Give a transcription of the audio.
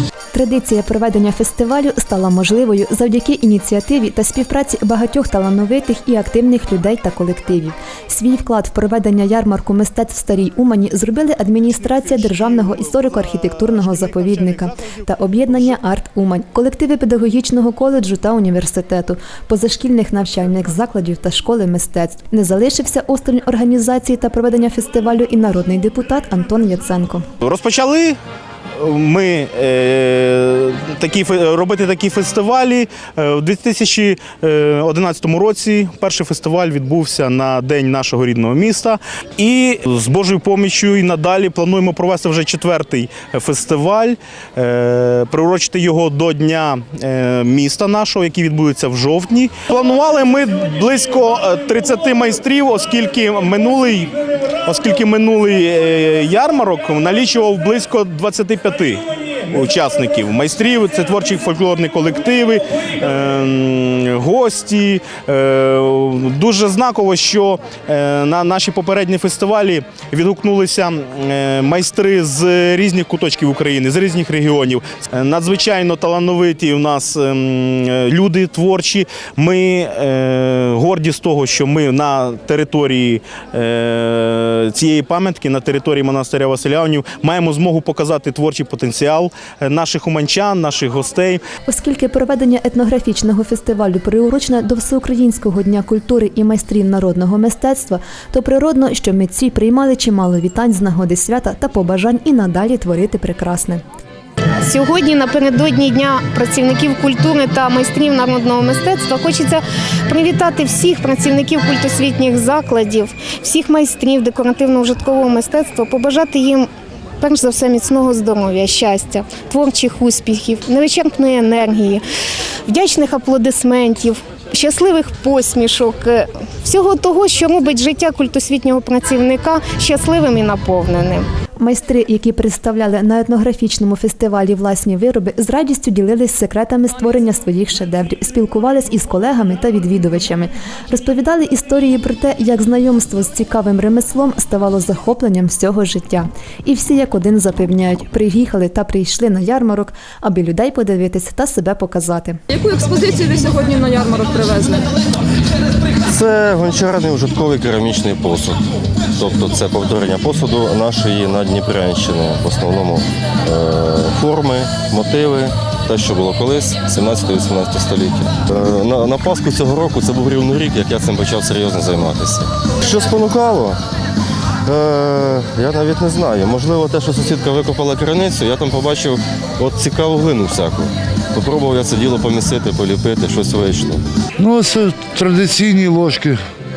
Традиція проведення фестивалю стала можливою завдяки ініціативі та співпраці багатьох талановитих і активних людей та колективів. Свій вклад в проведення ярмарку мистецтв в Старій Умані зробили адміністрація Державного історико-архітектурного заповідника та об'єднання Арт Умань, колективи педагогічного коледжу та університету, позашкільних навчальних закладів та школи мистецтв. Не залишився осторонь організації та проведення фестивалю і народний депутат Антон Яценко. Розпочали ми е, такі, робити такі фестивалі. Е, У 2011 році перший фестиваль відбувся на День нашого рідного міста. І з Божою поміччю і надалі плануємо провести вже четвертий фестиваль, е, приурочити його до Дня е, міста нашого, який відбудеться в жовтні. Планували ми близько е, 30 майстрів, оскільки минулий, оскільки минулий е, ярмарок налічував близько п'яти. Учасників. Майстрів, це творчі фольклорні колективи, е, гості. Е, Дуже знаково, що е, на наші попередні фестивалі відгукнулися е, майстри з різних куточків України, з різних регіонів. Надзвичайно талановиті у нас ем, люди творчі. Ми горді з того, що ми на території цієї пам'ятки, на території монастиря Василянів, маємо змогу показати творчий потенціал наших уманчан, наших гостей. Оскільки проведення етнографічного фестивалю приурочене до Всеукраїнського дня культури і майстрів народного мистецтва, то природно, що митці приймали чимало вітань з нагоди свята та побажань і надалі творити прекрасне. Сьогодні, напередодні дня працівників культури та майстрів народного мистецтва, хочеться привітати всіх працівників культосвітніх закладів, всіх майстрів декоративно-ужиткового мистецтва, побажати їм. Перш за все, міцного здоров'я, щастя, творчих успіхів, невичерпної енергії, вдячних аплодисментів, щасливих посмішок, е, всього того, що робить життя культосвітнього працівника щасливим і наповненим. Майстри, які представляли на етнографічному фестивалі власні вироби, з радістю ділились секретами створення своїх шедеврів, спілкувались із колегами та відвідувачами, розповідали історії про те, як знайомство з цікавим ремеслом ставало захопленням всього життя. І всі як один запевняють, приїхали та прийшли на ярмарок, аби людей подивитись та себе показати. Яку експозицію ви сьогодні на ярмарок привезли? Це гончарний ужитковий керамічний посуд. Тобто це повторення посуду нашої Надніпрянщини. В основному е, форми, мотиви, те, що було колись, 17-18 століття. Е, на, на Пасху цього року це був рівний рік, як я цим почав серйозно займатися. Що спонукало? Е, я навіть не знаю. Можливо, те, що сусідка викопала криницю, я там побачив от цікаву глину всяку. Попробував я це діло помісити, поліпити, щось вийшло. Ну, це традиційні ложки